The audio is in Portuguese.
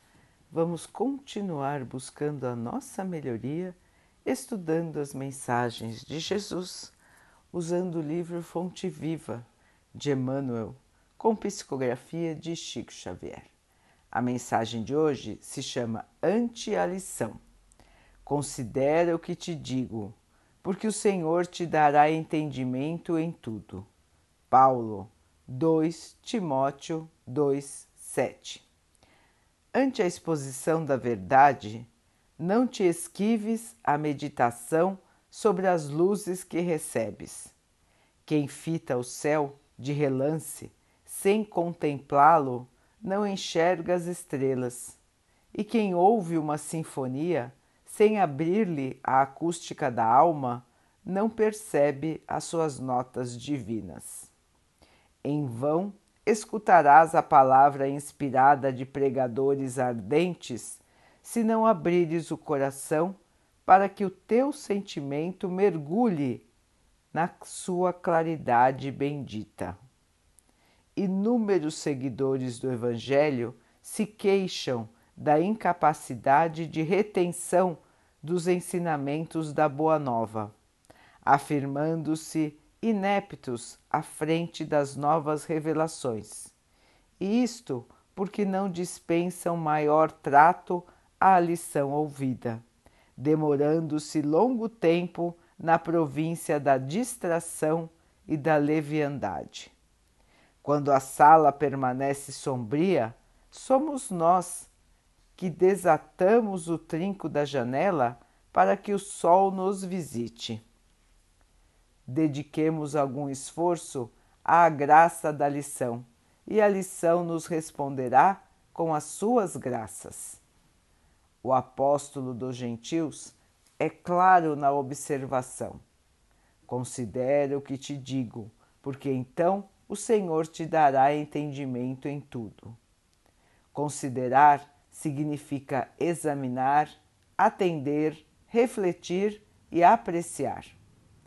Vamos continuar buscando a nossa melhoria, estudando as mensagens de Jesus, usando o livro Fonte Viva de Emmanuel, com psicografia de Chico Xavier. A mensagem de hoje se chama Anti-alição. Considera o que te digo, porque o Senhor te dará entendimento em tudo. Paulo 2 Timóteo 2, 7 Ante a exposição da verdade, não te esquives a meditação sobre as luzes que recebes. Quem fita o céu de relance, sem contemplá-lo, não enxerga as estrelas. E quem ouve uma sinfonia, sem abrir-lhe a acústica da alma, não percebe as suas notas divinas. Em vão escutarás a palavra inspirada de pregadores ardentes, se não abrires o coração para que o teu sentimento mergulhe na sua claridade bendita. Inúmeros seguidores do Evangelho se queixam da incapacidade de retenção dos ensinamentos da Boa Nova, afirmando-se ineptos à frente das novas revelações. E isto porque não dispensam maior trato à lição ouvida, demorando-se longo tempo na província da distração e da leviandade. Quando a sala permanece sombria, somos nós que desatamos o trinco da janela para que o sol nos visite. Dediquemos algum esforço à graça da lição, e a lição nos responderá com as suas graças. O apóstolo dos gentios é claro na observação. Considera o que te digo, porque então o Senhor te dará entendimento em tudo. Considerar significa examinar, atender, refletir e apreciar.